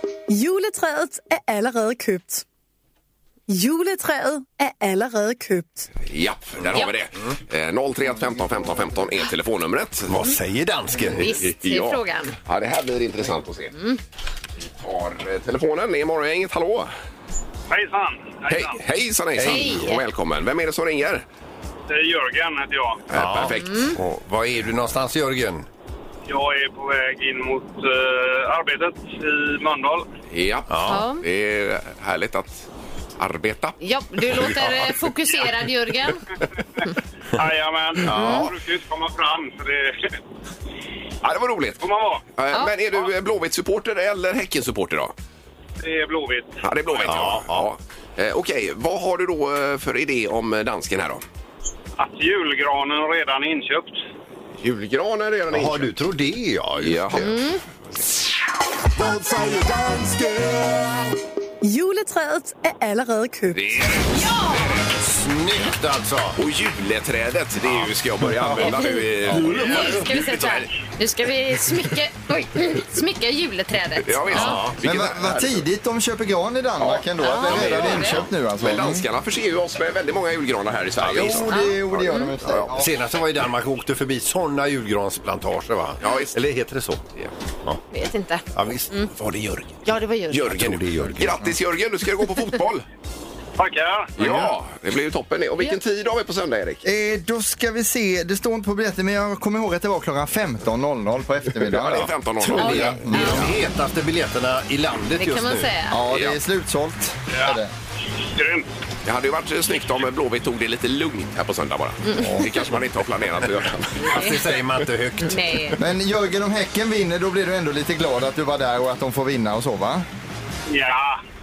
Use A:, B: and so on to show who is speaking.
A: Juletræet er allerede købt. Juletræet er allerede købt.
B: Ja, där har
A: Ja.
B: vi det. Eh, 031 15 15 15 är telefonnumret. Vad
C: säger dansken?
D: Visst, det är frågan.
B: Ja, det här blir intressant att se. Vi tar eh, telefonen. Det är Morgongänget. Hallå!
E: Hejsan! Hejsan!
B: Hej, hejsan, hejsan!
E: Hej.
B: Och välkommen. Vem är det som ringer?
E: Det är Jörgen heter jag.
B: Ja. Perfekt.
C: Och var är du någonstans Jörgen?
E: Jag är på väg in mot eh, arbetet i Mölndal.
B: Ja.
D: Ja.
B: det är härligt att arbeta.
D: Ja, du låter eh, fokuserad Jörgen.
E: Jajamän,
B: Ja.
E: jag brukar ju inte komma fram. Så det...
B: Ja, det var roligt.
E: får man vara.
B: Eh, Men är du eh, Blåvitt-supporter eller Häcken-supporter då?
E: Det är Blåvitt.
B: Ja, det är Blåvitt. Ja. Ja. Eh, Okej, vad har du då eh, för idé om eh, dansken här då?
E: Att julgranen redan är inköpt.
B: Julgranen är redan
C: Jaha, du tror det ja. Just det.
F: Vad säger dansken?
A: Juletræet er allerede købt.
C: Snyggt alltså!
B: Och juleträdet, det är ju, ska jag börja använda nu i...
D: Nu ska vi sätta Nu ska vi smycka, oj, smycka juleträdet.
B: Ja, visst.
G: Men
B: Vilket
G: vad
B: är-
G: vad tidigt de köper gran i Danmark ändå.
B: Ja,
G: Det är
B: det är
G: redan
B: det.
G: inköpt nu alltså. Mm.
B: Men danskarna förser ju oss med väldigt många julgranar här i Sverige.
C: Jo,
B: också.
C: det-
G: Jo, det gör de inte.
C: Ja. Senast jag var i Danmark och åkte förbi sådana julgransplantager va? Ja, Eller heter det så? Ja,
D: Vet inte.
C: ja visst. Var det Jörgen?
D: Ja, det var Jörgen.
B: Jörgen. Grattis Jörgen, du ska gå på fotboll.
E: Tackar.
B: Ja, det blir ju toppen. det. Och vilken tid har vi på söndag Erik?
G: Eh, då ska vi se, det står inte på biljetten men jag kommer ihåg att det var klockan 15.00 på eftermiddagen.
B: Ja, det är 15.00.
G: Tror jag.
B: Ja,
C: Det är de hetaste biljetterna i landet
B: Det kan
C: just
B: man
C: nu.
B: säga.
G: Ja, det
B: Ja.
G: är slutsålt. Är det.
E: Grymt.
B: Det hade ju varit snyggt om Blåvitt tog det lite lugnt här på söndag bara. Det kanske man inte har planerat att göra.
C: Fast det säger man inte högt.
D: Nej.
G: Men Jörgen, om Häcken vinner då blir du ändå lite glad att du var där och att de får vinna och så va?
E: Ja.